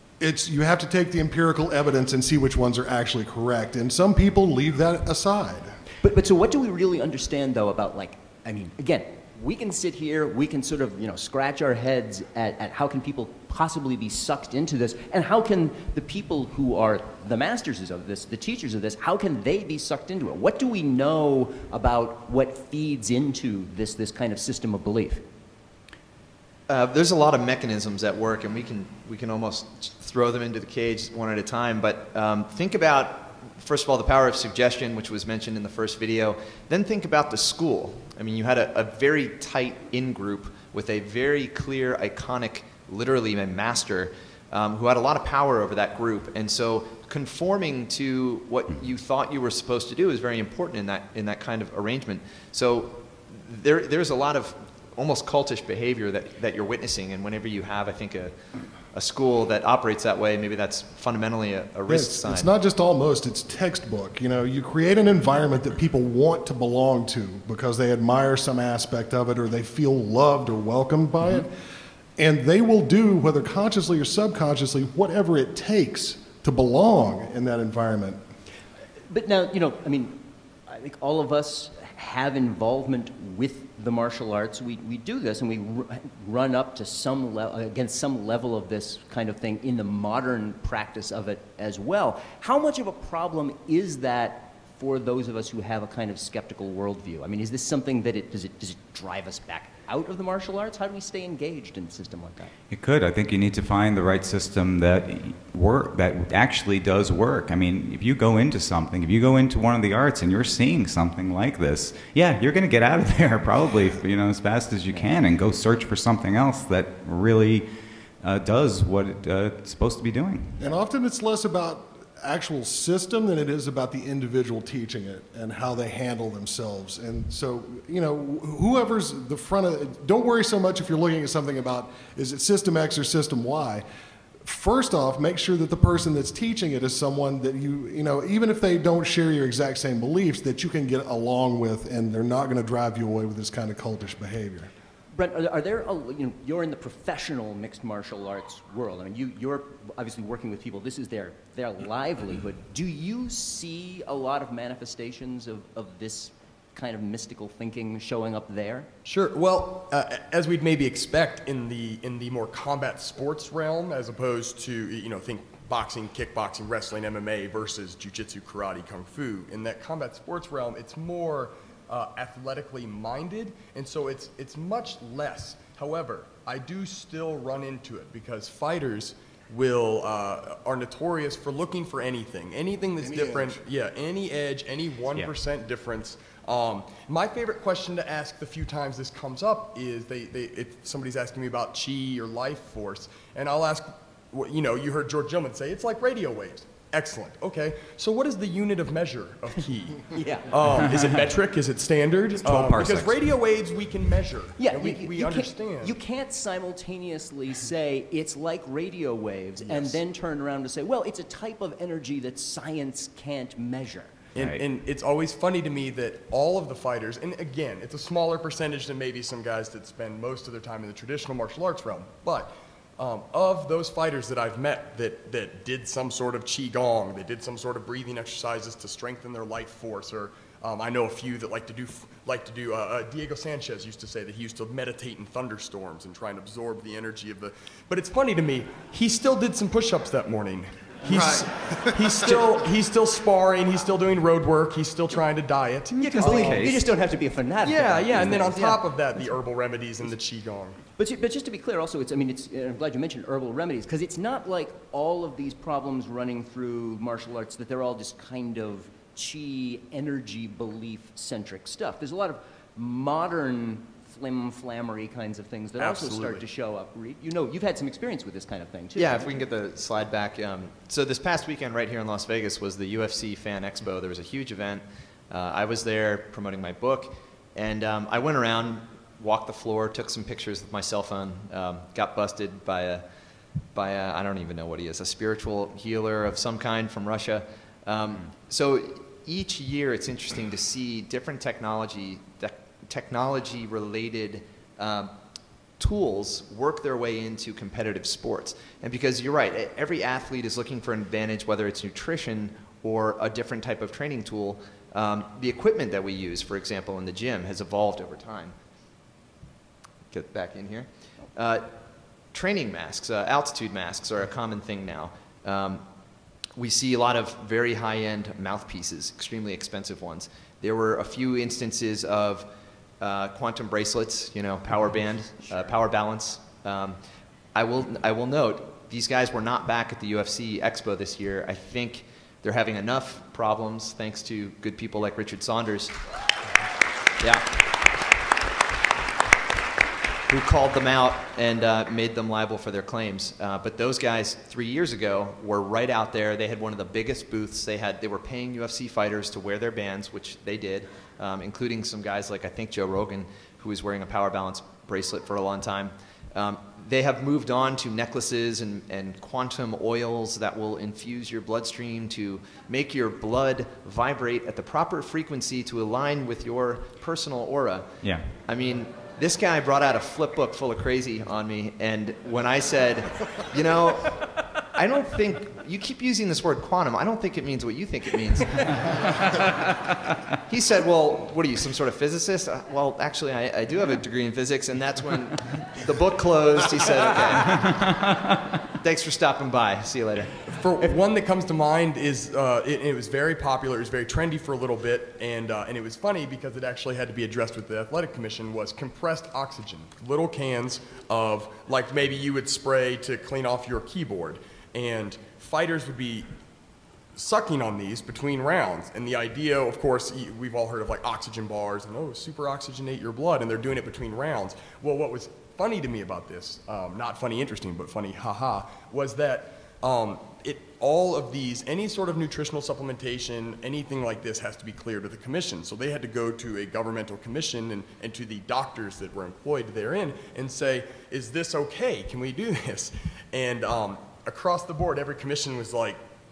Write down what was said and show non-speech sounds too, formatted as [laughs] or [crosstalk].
It's you have to take the empirical evidence and see which ones are actually correct, and some people leave that aside. But, but so what do we really understand, though, about, like, I mean, again, we can sit here, we can sort of, you know, scratch our heads at, at how can people possibly be sucked into this, and how can the people who are the masters of this, the teachers of this, how can they be sucked into it? What do we know about what feeds into this, this kind of system of belief? Uh, there's a lot of mechanisms at work, and we can we can almost throw them into the cage one at a time. But um, think about first of all the power of suggestion, which was mentioned in the first video. Then think about the school. I mean, you had a, a very tight in group with a very clear, iconic, literally a master um, who had a lot of power over that group, and so conforming to what you thought you were supposed to do is very important in that in that kind of arrangement. So there there's a lot of almost cultish behavior that, that you're witnessing. And whenever you have, I think, a, a school that operates that way, maybe that's fundamentally a, a risk it's, sign. it's not just almost, it's textbook. You know, you create an environment that people want to belong to because they admire some aspect of it or they feel loved or welcomed by it. Mm-hmm. And they will do, whether consciously or subconsciously, whatever it takes to belong in that environment. But now, you know, I mean, I think all of us have involvement with the martial arts. We, we do this and we r- run up to some level, against some level of this kind of thing in the modern practice of it as well. How much of a problem is that for those of us who have a kind of skeptical worldview? I mean, is this something that it, does it, does it drive us back out of the martial arts? How do we stay engaged in a system like that? It could. I think you need to find the right system that work that actually does work. I mean, if you go into something, if you go into one of the arts and you're seeing something like this, yeah, you're going to get out of [laughs] there probably you know as fast as you can and go search for something else that really uh, does what it, uh, it's supposed to be doing. And often it's less about actual system than it is about the individual teaching it and how they handle themselves. And so, you know, whoever's the front of don't worry so much if you're looking at something about is it system X or system Y. First off, make sure that the person that's teaching it is someone that you, you know, even if they don't share your exact same beliefs, that you can get along with and they're not going to drive you away with this kind of cultish behavior. Brent, are, are there, a, you know, you're in the professional mixed martial arts world. I mean, you, you're obviously working with people. This is their, their livelihood. Do you see a lot of manifestations of, of this kind of mystical thinking showing up there? Sure. Well, uh, as we'd maybe expect in the in the more combat sports realm, as opposed to you know think boxing, kickboxing, wrestling, MMA versus jujitsu, karate, kung fu. In that combat sports realm, it's more uh, athletically minded, and so it's it's much less. However, I do still run into it because fighters will uh, are notorious for looking for anything, anything that's Any different. edge. Yeah, any edge, any one difference. Um, my favorite question to ask the few times this comes up is they, they if somebody's asking me about chi or life force, and I'll ask, you know, you heard George Dillman say it's like radio waves. Excellent. Okay. So what is the unit of measure of ki? [laughs] Yeah. Um, is it metric? Is it standard? It's 12 Um, because radio waves we can measure. Yeah, and we, you, we you understand. Can't, you can't simultaneously say it's like radio waves and then turn around to say, well, it's a type of energy that science can't measure. And, Right. and it's always funny to me that all of the fighters, and again, it's a smaller percentage than maybe some guys that spend most of their time in the traditional martial arts realm, but um, of those fighters that I've met that, that did some sort of qigong, they did some sort of breathing exercises to strengthen their life force, or um, I know a few that like to do like to do. Uh, uh, Diego Sanchez used to say that he used to meditate in thunderstorms and try and absorb the energy of the. But it's funny to me. He still did some push-ups that morning. He's, [laughs] he's still he's still sparring. He's still doing road work. He's still trying to diet. Yeah, because you just don't have to be a fanatic. Yeah, yeah, these and then on top yeah. of that, the herbal remedies and the qigong. But, but just to be clear, also, it's, I mean, it's, I'm glad you mentioned herbal remedies, because it's not like all of these problems running through martial arts that they're all just kind of chi, energy, belief centric stuff. There's a lot of modern flim flammery kinds of things that also start to show up. You know, you've had some experience with this kind of thing, too. Yeah, if we can get the slide back. Um, so this past weekend, right here in Las Vegas, was the UFC Fan Expo. There was a huge event. Uh, I was there promoting my book, and um, I went around, walked the floor, took some pictures with my cell phone. Um, got busted by a, by a, I don't even know what he is, a spiritual healer of some kind from Russia. Um, so each year, it's interesting to see different technology, technology-related. Um, tools work their way into competitive sports. And because you're right, every athlete is looking for an advantage, whether it's nutrition or a different type of training tool. Um, the equipment that we use, for example, in the gym, has evolved over time. Get back in here. Uh, training masks, uh, altitude masks, are a common thing now. Um, we see a lot of very high-end mouthpieces, extremely expensive ones. There were a few instances of uh, quantum bracelets, you know, power band, uh, power balance. Um, I will, I will note these guys were not back at the UFC Expo this year. I think they're having enough problems thanks to good people like Richard Saunders. Yeah. Who called them out and uh, made them liable for their claims. Uh, but those guys three years ago were right out there. They had one of the biggest booths. They had they were paying UFC fighters to wear their bands, which they did, um, including some guys like I think Joe Rogan, who was wearing a power balance bracelet for a long time. Um, they have moved on to necklaces and, and quantum oils that will infuse your bloodstream to make your blood vibrate at the proper frequency to align with your personal aura. Yeah. I mean, this guy brought out a flip book full of crazy on me, and when I said, you know, I don't think you keep using this word quantum. I don't think it means what you think it means. he said, "Well, what are you, some sort of physicist?" Uh, well, actually, I, I do have a degree in physics, and that's when the book closed. He said, "Okay, thanks for stopping by. See you later." For one that comes to mind is uh, it, it was very popular. It was very trendy for a little bit, and uh, and it was funny because it actually had to be addressed with the athletic commission. Was compressed oxygen, little cans of like maybe you would spray to clean off your keyboard, and fighters would be sucking on these between rounds. And the idea, of course, we've all heard of like oxygen bars and oh, super oxygenate your blood, and they're doing it between rounds. Well, what was funny to me about this, um, not funny, interesting, but funny, haha, was that um, it all of these, any sort of nutritional supplementation, anything like this has to be cleared to the commission. So they had to go to a governmental commission and, and to the doctors that were employed therein and say, is this okay? Can we do [laughs] this? And um, across the board, every commission was like,